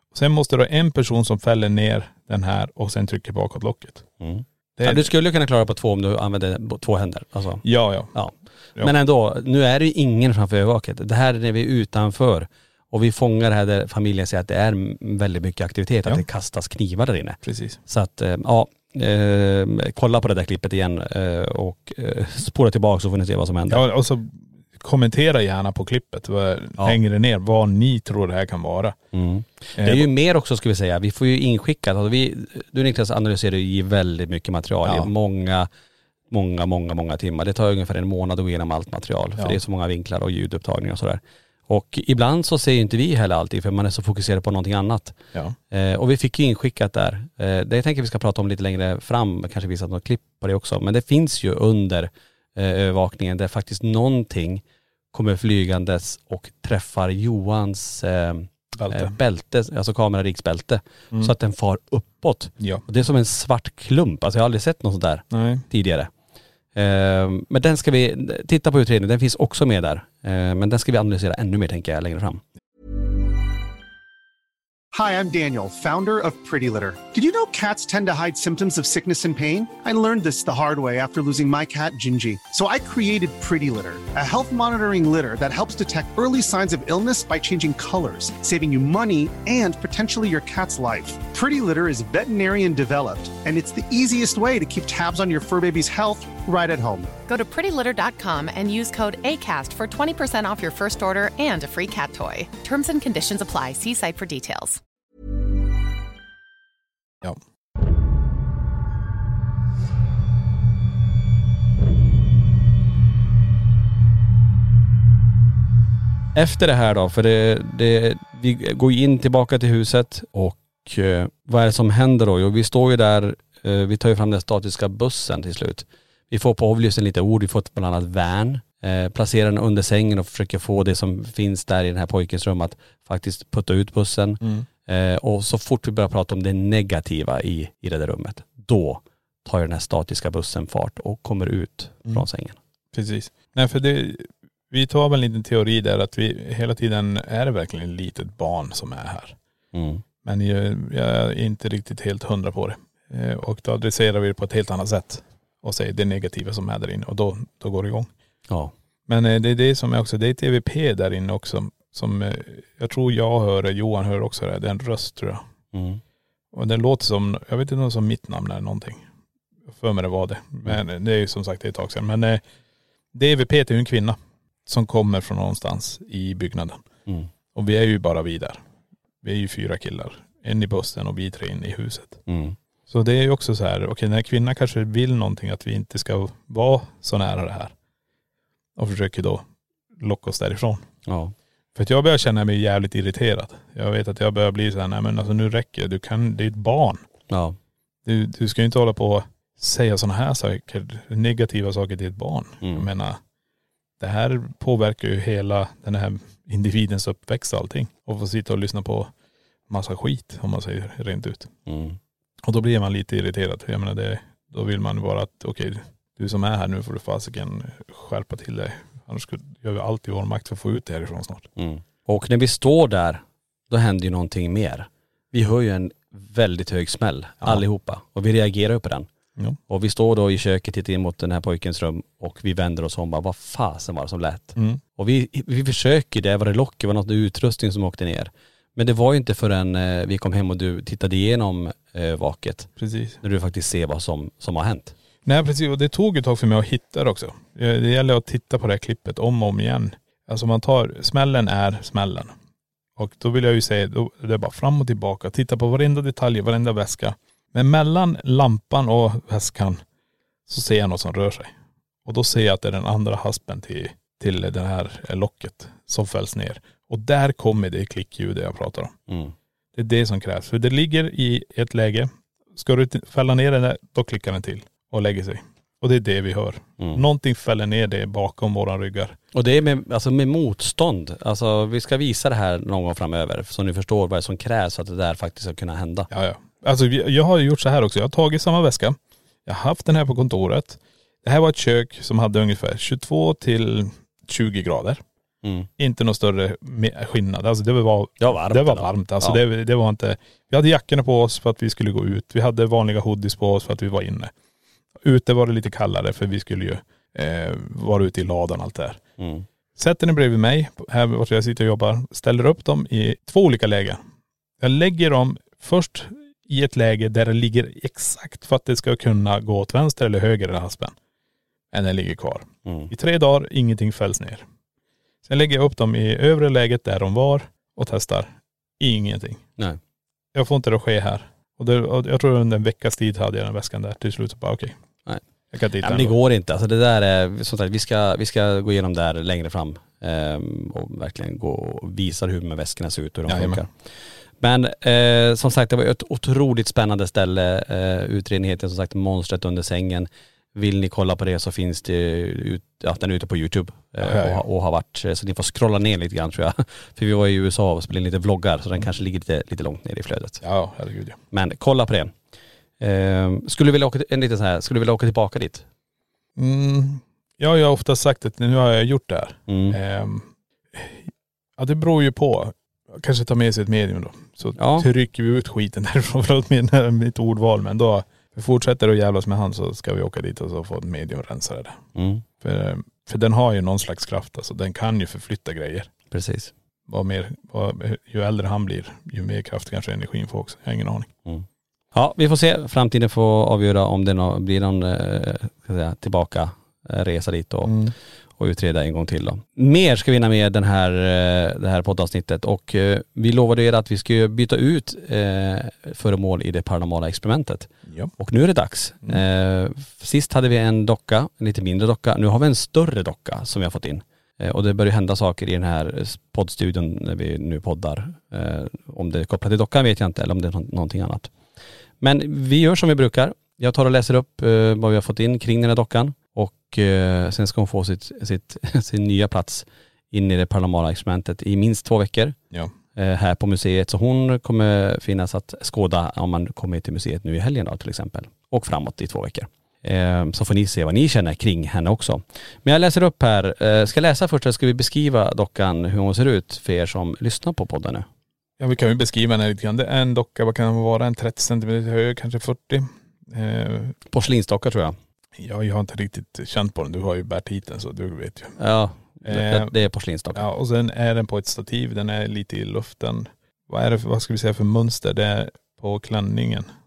Sen måste du ha en person som fäller ner den här och sen trycker bakåt locket. Mm. Det Ja, är, du skulle kunna klara det på två om du använder två händer. Alltså, ja, ja. ja. Ja. Men ändå, nu är det ju ingen framför övervaket. Det här är när vi är utanför. Och vi fångar det här där familjen säger att det är väldigt mycket aktivitet, att Ja. det kastas knivar där inne. Precis. Så att, eh, ja, eh, kolla på det där klippet igen eh, och eh, spola tillbaka så får ni se vad som händer. Ja, och så kommentera gärna på klippet Ja. längre ner vad ni tror det här kan vara. Mm. Det Eh, är ju mer också ska vi säga, vi får ju inskickat, alltså vi, du Niklas analyserar ju väldigt mycket material Ja. många, många, många, många timmar. Det tar ungefär en månad att gå igenom allt material för Ja. det är så många vinklar och ljudupptagningar och sådär. Och ibland så ser ju inte vi heller alltid för man är så fokuserad på någonting annat. Ja. Eh, och vi fick ju inskickat där, eh, det jag tänker vi ska prata om lite längre fram, kanske visa något klipp på det också. Men det finns ju under eh, övervakningen där faktiskt någonting kommer flygandes och träffar Johans eh, Bälte. eh, bälte, alltså kamerariksbälte, Mm. så att den far uppåt. Ja. Och det är som en svart klump, alltså jag har aldrig sett något sånt där Nej. tidigare. Eh, men den ska vi, titta på utredningen, den finns också med där. Men den ska vi analysera ännu mer tänker jag längre fram. Hi, I'm Daniel, founder of Pretty Litter. Did you know cats tend to hide symptoms of sickness and pain? I learned this the hard way after losing my cat, Gingy. So I created Pretty Litter, a health monitoring litter that helps detect early signs of illness by changing colors, saving you money and potentially your cat's life. Pretty Litter is veterinarian developed, and it's the easiest way to keep tabs on your fur baby's health right at home. Go to prettylitter.com and use code ACAST for 20% off your first order and a free cat toy. Terms and conditions apply. See site for details. Ja. Efter det här då, för det, det, vi går ju in tillbaka till huset och eh, vad är det som händer då? Jo vi står ju där, eh, vi tar ju fram den statiska bussen till slut. Vi får på avlyssning lite ord, vi får ett bland annat van, eh, placerar den under sängen och försöker få det som finns där i den här pojkens rum att faktiskt putta ut bussen. Eh, och så fort vi börjar prata om det negativa i, i det där rummet, då tar den här statiska bussen fart och kommer ut från sängen. Precis. Nej för det, vi tar väl en liten teori där att vi hela tiden är det verkligen ett litet barn som är här. Mm. Men jag, jag är inte riktigt helt hundra på det. Eh, Och då adresserar vi det på ett helt annat sätt. Och säger det negativa som är där inne och då, då går det igång. Ja. Men eh, det är det som är också, det är ett EVP där inne också. Som eh, jag tror jag hör det, Johan hör också det. Det är en röst tror jag. Mm. Och den låter som, jag vet inte om som mitt namn eller någonting. För mig det var det. Men det är ju som sagt ett tag sedan. Men eh, det EVP är ju en kvinna. Som kommer från någonstans i byggnaden. Mm. Och vi är ju bara vi där. Vi är ju fyra killar. En i bussen och vi tre inne i huset. Mm. Så det är ju också så här, okej när kvinnan kanske vill någonting att vi inte ska vara så nära det här. Och försöker då locka oss därifrån. Ja. För att jag börjar känna mig jävligt irriterad. Jag vet att jag börjar bli så här, nej men alltså nu räcker det. Du kan, det är ett barn. Ja. Du, du ska ju inte hålla på och säga sådana här saker, negativa saker till ett barn. Mm. Jag menar, det här påverkar ju hela den här individens uppväxt och allting. Och få sitta och lyssna på massa skit om man säger rent ut. Mm. Och då blir man lite irriterad. Jag menar det, då vill man bara att okej, du som är här nu får du fasiken skärpa till dig. Annars skulle- gör vi allt i vår makt för att få ut det härifrån snart. Mm. Och när vi står där, då händer ju någonting mer. Vi hör ju en väldigt hög smäll Ja. allihopa och vi reagerar ju på den. Ja. Och vi står då i köket, tittar in mot den här pojkens rum och vi vänder oss om och bara, vad fasen var det som lät? Mm. Och vi, vi försöker, det var det lock, det var något utrustning som åkte ner. Men det var ju inte förrän eh, vi kom hem och du tittade igenom eh, vaket, Precis. när du faktiskt ser vad som, som har hänt. Nej precis, och det tog ett tag för mig att hitta det också. Det gäller att titta på det här klippet om och om igen. Alltså man tar, smällen är smällen. Och då vill jag ju säga, då, det är bara fram och tillbaka. Titta på varenda detalj, varenda väska. Men mellan lampan och väskan så ser jag något som rör sig. Och då ser jag att det är den andra haspen till, till det här locket som fälls ner. Och där kommer det klickljudet jag pratar om. Mm. Det är det som krävs. För det ligger i ett läge. Ska du fälla ner den där, då klickar den till och lägger sig. Och det är det vi hör. Mm. Någonting fäller ner det bakom våran ryggar. Och det är med, alltså med motstånd. Alltså vi ska visa det här någon gång framöver så ni förstår vad det som krävs för att det där faktiskt ska kunna hända. Ja, ja. Alltså jag har gjort så här också. Jag har tagit samma väska. Jag har haft den här på kontoret. Det här var ett kök som hade ungefär 22 till 20 grader. Mm. Inte någon större skillnad. Alltså det var, Det var varmt det var varmt. Alltså Ja. det, det var inte.. Vi hade jackorna på oss för att vi skulle gå ut. Vi hade vanliga hoodies på oss för att vi var inne. Ute var det lite kallare för vi skulle ju eh, vara ute i ladan och allt det här. Mm. Sätter ni bredvid mig, här vart jag sitter och jobbar, ställer upp dem i två olika lägen. Jag lägger dem först i ett läge där det ligger exakt för att det ska kunna gå åt vänster eller höger i haspen. Än den ligger kvar. Mm. I tre dagar, ingenting fälls ner. Sen lägger jag upp dem i övre läget där de var och testar. Ingenting. Nej. Jag får inte det att ske här. Och, det, och jag tror under en veckas tid hade jag den väskan där. Till slut så bara okej. Nej. Jag kan hitta Ja, men det går inte. Alltså det där är, som sagt, vi ska, vi ska gå igenom det här längre fram. ehm, och verkligen gå och visa hur här väskorna ser ut och hur de funkar. Men eh, som sagt det var ett otroligt spännande ställe. Eh, utredningen heter som sagt Monstret under sängen. Vill ni kolla på det så finns det, ut, ja, den är ute på YouTube eh. Och, har- och har varit, eh, så ni får scrolla ner lite grann tror jag. För vi var i USA och spelade in lite vloggar så den kanske ligger lite, lite långt ner i flödet. Ja, herregud ja. Men kolla på det. Eh, skulle du vilja åka, en liten så här, skulle du vilja åka tillbaka dit? Mm. Ja, jag har ofta sagt att nu har jag gjort det här. Mm. Ehm, ja det beror ju på. Kanske ta med sig ett medium då. Så Ja. trycker vi ut skiten därifrån. Förlåt min, mitt ordval men då, vi fortsätter att jävlas med han så ska vi åka dit och så få ett medium rensa det där. Mm. För, för den har ju någon slags kraft alltså. Den kan ju förflytta grejer. Precis. Vad mer, vad, ju äldre han blir, ju mer kraft kanske energin får också. Jag har ingen aning. Ja, vi får se. Framtiden får avgöra om det blir någon eh, ska tillbaka eh, resa dit och, och utreda en gång till då. Mer ska vi hinna med den här, eh, det här poddavsnittet och eh, vi lovade er att vi skulle byta ut eh, föremål i det paranormala experimentet. Ja. Och nu är det dags. Eh, sist hade vi en docka, en lite mindre docka. Nu har vi en större docka som vi har fått in. Och det börjar hända saker i den här poddstudion när vi nu poddar. Om det är kopplat till dockan vet jag inte eller om det är nå- någonting annat. Men vi gör som vi brukar. Jag tar och läser upp eh, vad vi har fått in kring den här dockan och eh, sen ska hon få sitt, sitt, sin nya plats in i det paranormala experimentet i minst två veckor Ja. eh, här på museet. Så hon kommer finnas att skåda om man kommer till museet nu i helgen då till exempel. Och framåt i två veckor. Eh, Så får ni se vad ni känner kring henne också. Men jag läser upp här. Ska jag läsa först eller ska vi beskriva dockan hur hon ser ut för er som lyssnar på podden nu? Ja vi kan ju beskriva den här lite grann. Det är en docka, vad kan den vara? En 30 centimeter hög, kanske 40. Eh, Porslinsdocka tror jag. ja, jag har inte riktigt känt på den. Du har ju bärt hit den så du vet ju. Ja, det, Eh, det är porslinsdocka. Ja och sen är den på ett stativ, den är lite i luften. Vad är det för, vad ska vi säga för mönster? Det är på klänningen.